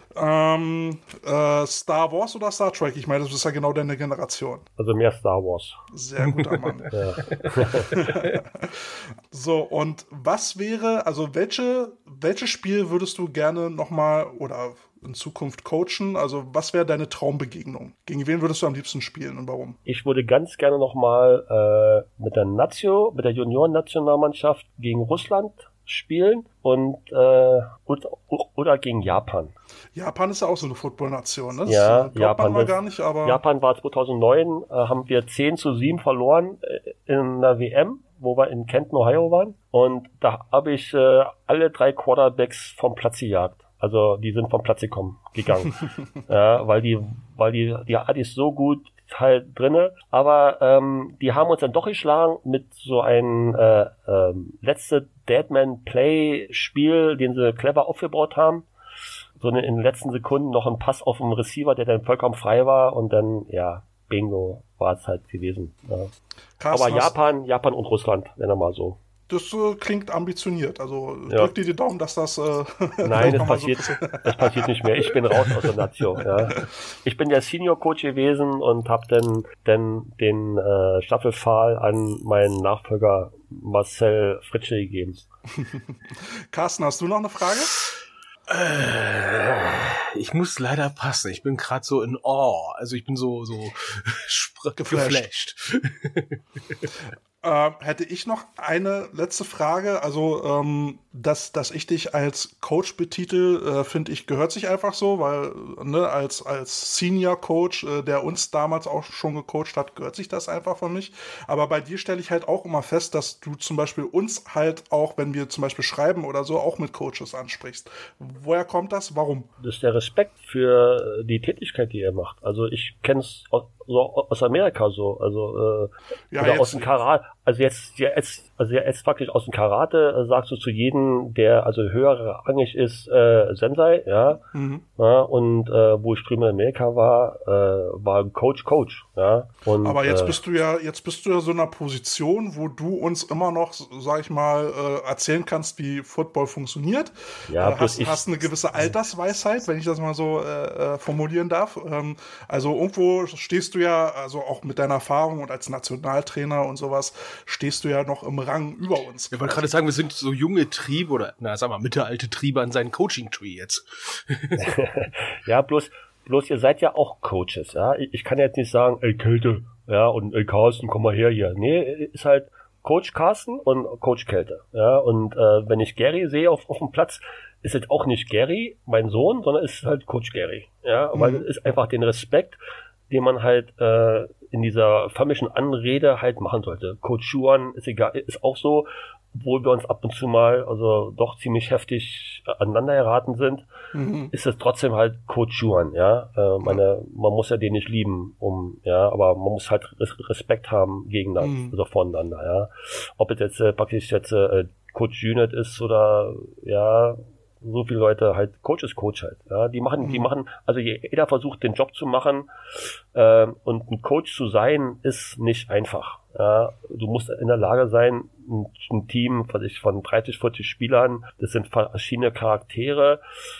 Ähm, äh, Star Wars oder Star Trek? Ich meine, das ist ja genau deine Generation. Also mehr Star Wars. Sehr guter Mann. so, und was wäre, also welche, welches Spiel würdest du gerne nochmal oder in Zukunft coachen? Also was wäre deine Traumbegegnung? Gegen wen würdest du am liebsten spielen und warum? Ich würde ganz gerne nochmal äh, mit der Nazio, mit der Junioren-Nationalmannschaft gegen Russland spielen und äh, oder gegen Japan. Japan ist ja auch so eine Football-Nation, ne? Das ja, äh, Japan man gar nicht, aber Japan war 2009, äh, haben wir 10 zu 7 verloren äh, in der WM, wo wir in Kenton, Ohio waren. Und da habe ich äh, alle drei Quarterbacks vom Platz gejagt. Also die sind vom Platz gekommen, gegangen. ja, weil die, weil die, die ich so gut halt drinne, aber ähm, die haben uns dann doch geschlagen mit so einem äh, äh, letzte Deadman Play Spiel, den sie clever aufgebaut haben. So in den letzten Sekunden noch ein Pass auf den Receiver, der dann vollkommen frei war und dann ja Bingo war es halt gewesen. Ja. aber Japan, Japan und Russland, wenn er mal so das äh, klingt ambitioniert. Also ja. drück dir die Daumen, dass das. Äh, Nein, das passiert, so das passiert nicht mehr. Ich bin raus aus der Nation. Ja. Ich bin der Senior Coach gewesen und habe dann, dann den äh, Staffelpfahl an meinen Nachfolger Marcel Fritsche gegeben. Carsten, hast du noch eine Frage? Äh, ich muss leider passen. Ich bin gerade so in Awe. Also ich bin so so geflasht. geflasht. Äh, hätte ich noch eine letzte Frage. Also, ähm, dass, dass ich dich als Coach betitel, äh, finde ich, gehört sich einfach so, weil ne, als, als Senior Coach, äh, der uns damals auch schon gecoacht hat, gehört sich das einfach von mich. Aber bei dir stelle ich halt auch immer fest, dass du zum Beispiel uns halt auch, wenn wir zum Beispiel schreiben oder so, auch mit Coaches ansprichst. Woher kommt das? Warum? Das ist der Respekt für die Tätigkeit, die ihr macht. Also ich kenne es so aus Amerika so, also äh, ja, oder aus dem Karate. Also jetzt, jetzt, also jetzt faktisch aus dem Karate äh, sagst du zu jedem, der also höher rangig ist, äh, Sensei, ja. Mhm. ja und äh, wo ich drüben in Amerika war, äh, war Coach Coach, ja. Und, Aber jetzt äh, bist du ja, jetzt bist du ja so in einer Position, wo du uns immer noch, sag ich mal, äh, erzählen kannst, wie Football funktioniert. Ja, äh, hast, ich, hast eine gewisse Altersweisheit, wenn ich das mal so äh, äh formulieren darf. Ähm, also irgendwo stehst du ja, also auch mit deiner Erfahrung und als Nationaltrainer und sowas, stehst du ja noch im Rang über uns. Ich wollte gerade sagen, wir sind so junge Triebe oder, na, sag mal, mittelalte Triebe an seinen Coaching-Tree jetzt. ja, bloß, bloß ihr seid ja auch Coaches, ja. Ich kann jetzt nicht sagen, ey, Kälte, ja, und ey, Carsten, komm mal her hier. Nee, ist halt Coach Carsten und Coach Kälte, ja. Und äh, wenn ich Gary sehe auf, auf dem Platz, ist jetzt auch nicht Gary, mein Sohn, sondern ist halt Coach Gary. Ja, weil es ist einfach den Respekt, den man halt äh, in dieser förmlichen Anrede halt machen sollte. Coach Juan ist egal, ist auch so, obwohl wir uns ab und zu mal also doch ziemlich heftig aneinander geraten sind, mhm. ist es trotzdem halt Coach Juan, ja. Äh, meine, man muss ja den nicht lieben, um, ja, aber man muss halt Respekt haben gegeneinander, mhm. also voneinander, ja. Ob es jetzt äh, praktisch jetzt äh, Coach Unit ist oder ja, so viele Leute halt, Coach ist Coach halt. Ja, die machen, mhm. die machen, also jeder versucht den Job zu machen äh, und ein Coach zu sein ist nicht einfach. Ja, du musst in der Lage sein, ein, ein Team was ich, von 30, 40 Spielern, das sind verschiedene Charaktere,